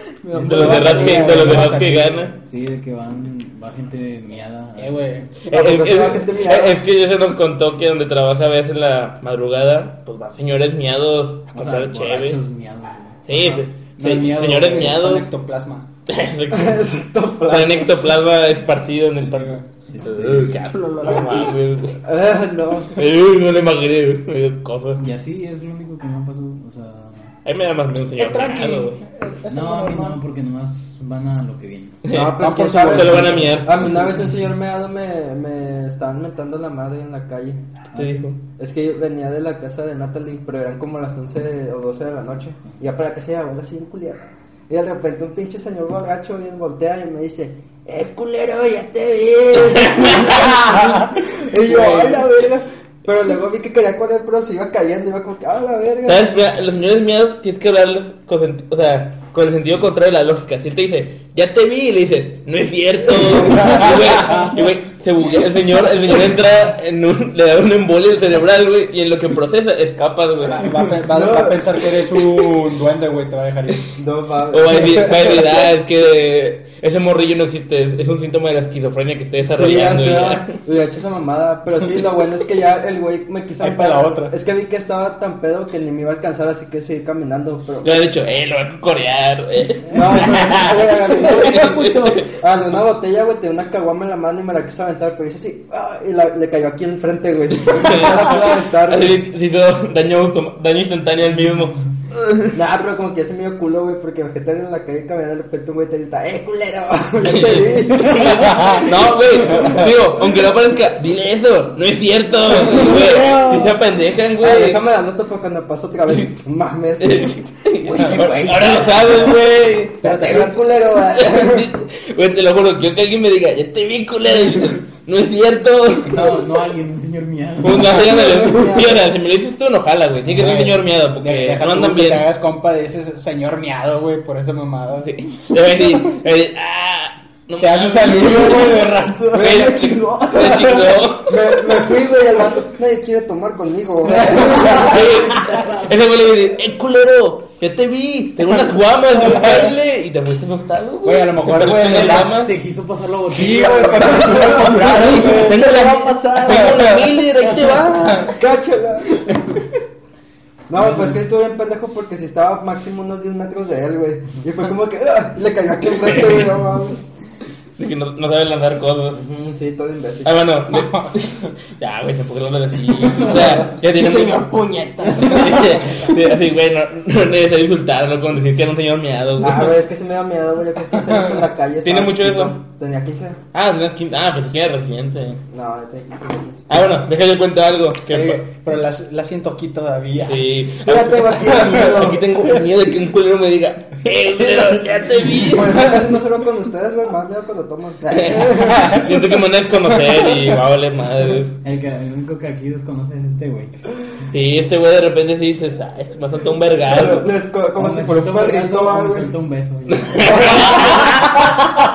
de los demás que, de los demás que ganan. Sí, de que van, va gente miada. Eh, güey. Eh, eh, Porque se va gente eh, miada. Es que ya se nos contó que donde trabaja a veces en la madrugada, pues van señores miados a o sea, contar chévere. borrachos miados. güey. Sí, Ajá. se- No se- es miedo, señores güey, miados. Son ectoplasma. Traen ectoplasma esparcido en el parque. Este- Uy, qué asco, no mames. Ah, no. Uy, no le imaginé, güey, me dio cosas. Y así es lo único que me ha pasado. O sea, Ahí me da más miedo un señor. Es tranquilo. miado, güey. no, a mí no, porque nomás van a lo que viene. No, Ah, pues por quién sabe. favor, te lo van a miar. A mí una vez un señor meado me, me estaban mentando la madre en la calle. Te dijo. Es que yo venía de la casa de Natalie, pero eran como las 11 o 12 de la noche. Y ya para que sea, ahora sí, un culero. Y de repente un pinche señor borracho bien voltea y me dice, ¡Eh, culero, ya te vi! y yo, ¡ay, la verga! Pero luego vi que quería correr, pero se iba cayendo. Iba como que, ¡ay, la verga! ¿Sabes? Mira, los señores miados tienes que hablarles con, sent- o sea, con el sentido contrario de la lógica. Si él te dice, ya te vi, y le dices, no es cierto. Y güey, y güey, se buguea el señor, el señor entra, en un, le da un embolio cerebral, güey, y en lo que procesa, escapa, güey. Va, va a pe- va- No. va a pensar que eres un duende, güey, te va a dejar ir. No mames. O va a decir, va a decir, "Ah, es que ese morrillo no existe, es- es un síntoma de la esquizofrenia que está Sí, ya desarrollando. y ya. sé. Hubiera hecho esa mamada. Pero sí, lo bueno es que ya el güey me quiso Ahí matar. para la otra. Es que vi que estaba tan pedo que ni me iba a alcanzar, así que seguí caminando. Pero... Le ha dicho, eh, lo va a corear. eh". No, no, sí, güey, agarré un- agarré una botella, güey, tenía una caguama en la mano y me la quiso aventar, pero hice así, ah, y la- le cayó aquí enfrente, güey. No la pude aventar, Así güey. le hizo daño, automa- daño instantáneo al mismo. Nah, pero como que ya se me dio culo, güey, porque vegetariano en la calle caminando de repente un güey te grita, ¡eh, culero! ¡Ya te vi! No, güey, digo, aunque no parezca, dile eso, no es cierto, güey. Si se apendejan, Ah, güey. déjame la nota para cuando paso otra vez. Mames, güey. Güey, este güey. Ahora ahora lo sabes, güey. Ya te vi, culero, güey. Güey, te lo juro, quiero que alguien me diga, ya te vi, culero. Y dices, No es cierto. No, no alguien, un señor miado. Pues no, sí, ándale, funciona. Si me lo dices tú, no jala, güey. Tiene que ser un señor miado, De- porque deja no tú andan que Te bien. hagas compa de ese señor miado, güey, por esa mamada. Eh, Sí. Le voy a decir, le voy a decir, ah, no Te hace un mames. saludo, güey, de rato. Güey, me chingó. Me chingó. Me, me fui, güey, al rato. Nadie quiere tomar conmigo, güey. Sí. Ese güey le dice, eh, culero, ya te vi, tengo unas guamas de un baile. Y te fuiste asustado, Güey, a lo mejor, Te güey, fuiste le unas da- guamas. Te quiso pasar la botella. Sí, güey, pero es un culpable, güey. Tengo Te la- va a pasar. Tengo la Miller, ahí te va. Cáchala. No, pues que estuve bien pendejo porque si estaba máximo unos 10 metros de él, güey. Y fue como que ¡ah! le cayó aquí enfrente, güey. No mames. De que no, no sabe lanzar cosas. Mm, Sí, todo imbécil. Ah, bueno. le- ya, güey, tampoco lo hablas así. O sea, ya tiene Sí, muy- señor puñeta. Así, güey, no, no es necesario insultarlo con decir que era un señor meado, güey. Ah, güey, es que se me da miedo, güey. Yo con 15 años en la calle. ¿Tiene estaba mucho chiquito. eso? Tenía 15. Ah, tenías 15. Ah, pues que era reciente. No, yo tenía 15. Ah, bueno, déjame yo cuento algo. Que Güey, Pero la, la siento aquí todavía. Sí. Yo ya tengo aquí el miedo. Aquí tengo el miedo de que un culero me diga, eh, culero, ya te vi. Por eso casi no salgo con ustedes, güey. Más miedo cuando toman. Siento que me van a desconocer y va a valer madres. El, que, el único que aquí desconoce es este güey. Sí, este güey de repente se dice, ah, este me saltó un Pero, vergado. es co- como O me si fuera un suelta perrito, vergazo o me güey. suelta un beso.